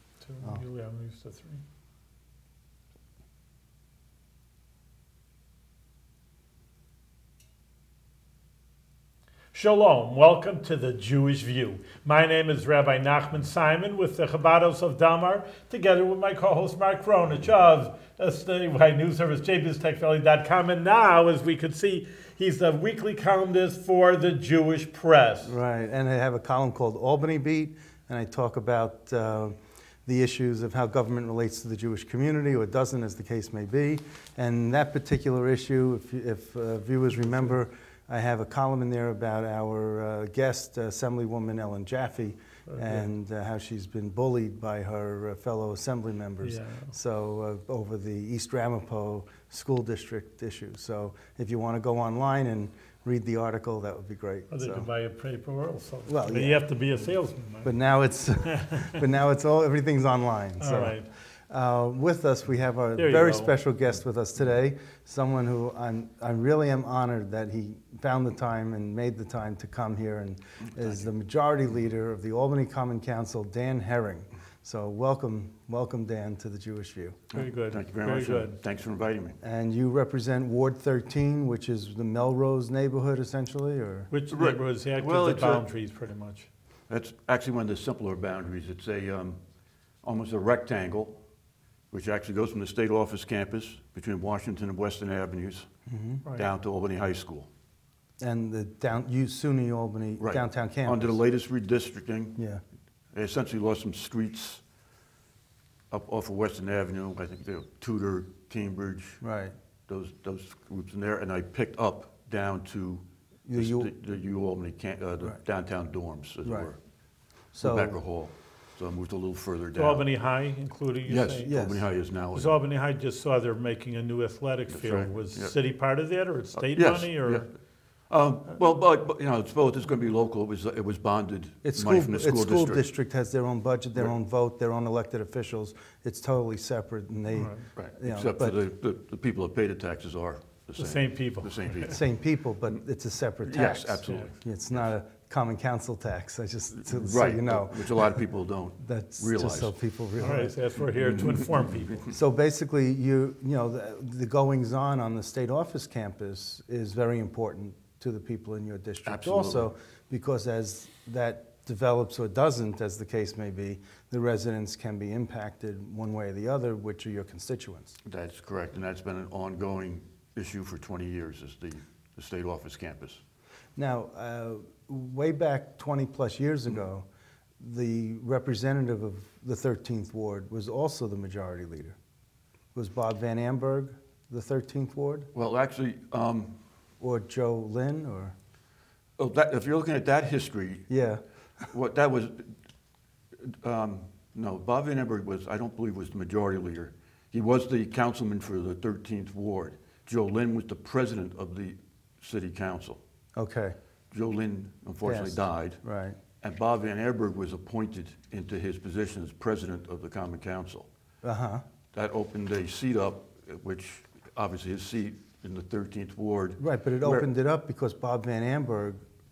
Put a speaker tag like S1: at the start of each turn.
S1: Two,
S2: Oh.
S1: usually I'm used to three. Shalom, welcome to the Jewish View. My name is Rabbi Nachman Simon with the Chabados of Damar, together with my co-host Mark Kronich of SDY News Service, jbiztechvalley.com, and now, as we could see, he's the weekly columnist for the Jewish Press.
S2: Right, and I have a column called Albany Beat, and I talk about uh, the issues of how government relates to the Jewish community, or doesn't, as the case may be. And that particular issue, if, you- if uh, viewers remember, I have a column in there about our uh, guest, Assemblywoman Ellen Jaffe,
S1: Okay.
S2: and uh, how she's been bullied by her uh, fellow assembly members.
S1: Yeah.
S2: So, uh, over the East Ramapo School District issue. So, if you want to go online and read the article, that would be great.
S1: Or they
S2: So-
S1: could buy a paper or something.
S2: Well,
S1: But you
S2: yeah.
S1: have to be a salesman, Mike.
S2: But now it's, but now it's all, everything's online.
S1: All
S2: So
S1: right.
S2: uh, with us, we have our
S1: There you
S2: very
S1: go.
S2: special guest with us today, someone who I'm, I really am honored that he found the time and made the time to come here and is the majority leader of the Albany Common Council, Dan Herring. So welcome, welcome Dan to the Jewish View.
S1: Very good.
S3: Thank you very much.
S1: Very
S3: and
S1: good.
S3: Thanks for inviting me.
S2: And you represent Ward 13, which is the Melrose neighborhood essentially, or?
S1: Which
S3: Right.
S1: neighborhoods act
S3: Well,
S1: as the
S3: it's a-
S1: boundaries, pretty much?
S3: That's actually one of the simpler boundaries. It's a, um, almost a rectangle, which actually goes from the state office campus between Washington and Western Avenues
S1: Right.
S3: Hmm? down to Albany High School.
S2: And the down, you SUNY Albany
S3: Right.
S2: downtown campus?
S3: Under the latest redistricting,
S2: Yeah.
S3: they essentially lost some streets up off of Western Avenue. I think they were Tudor, Cambridge,
S2: Right.
S3: those, those groups in there. And I picked up down to
S2: The
S3: the
S2: U-
S3: st- the U Albany, camp- uh, the
S2: Right.
S3: downtown dorms, as it
S2: Right.
S3: were.
S2: So,
S3: Rebecca Hall. So I moved a little further
S1: To
S3: down.
S1: Albany High included, you
S3: Yes,
S1: say?
S2: yeah. Yes.
S3: Albany High is now.
S1: Because Albany High just saw they're making a new athletic
S3: That's
S1: field.
S3: right,
S1: Was
S3: yeah. Uh,
S1: city part of that, or it's state
S3: Yes,
S1: money, or?
S3: yeah. Um, Well, but, but, you know, it's both, it's going to be local, it was, it was bonded
S2: it's
S3: money
S2: school,
S3: from the
S2: it's
S3: school
S2: school
S3: district.
S2: district has their own budget, their
S3: Right.
S2: own vote, their own elected officials. It's totally separate and they,
S1: Right.
S3: Right,
S2: you know,
S3: except for
S2: but-
S3: the, the the people that pay the taxes are the
S1: The
S3: same.
S1: same people.
S3: The same people.
S2: same people, but it's a separate tax.
S3: Yes, absolutely.
S2: It's not a common council tax, I just, to- so
S3: Right,
S2: you know.
S3: which a lot of people don't
S2: That's just
S3: realize.
S2: so people
S1: All right,
S2: realize.
S1: so that's what we're here to inform people.
S2: So basically, you, you know, the- the goings-on on the state office campus is very important to the people in your district
S3: Absolutely.
S2: also, because as that develops or doesn't, as the case may be, the residents can be impacted one way or the other, which are your constituents.
S3: That's correct, and that's been an ongoing issue for 20 years, is the, the state office campus.
S2: Now, uh, way back 20-plus years ago, the representative of the 13th Ward was also the majority leader. Was Bob Van Amberg the 13th Ward,
S3: Well, actually, um,
S2: or Joe Lynn, or,
S3: oh, that, if you're looking at that history,
S2: yeah?
S3: What that was, um, no, Bob Van Emberg was, I don't believe was the majority leader. He was the councilman for the 13th ward. Joe Lynn was the president of the city council.
S2: Okay,
S3: Joe Lynn unfortunately
S2: Passed.
S3: died,
S2: right.
S3: and Bob Van Emberg was appointed into his position as president of the common council.
S2: Uh-huh,
S3: That opened a seat up, which obviously his seat in the 13th ward.
S2: right, but it
S3: where-
S2: opened it up because Bob Van Amberg,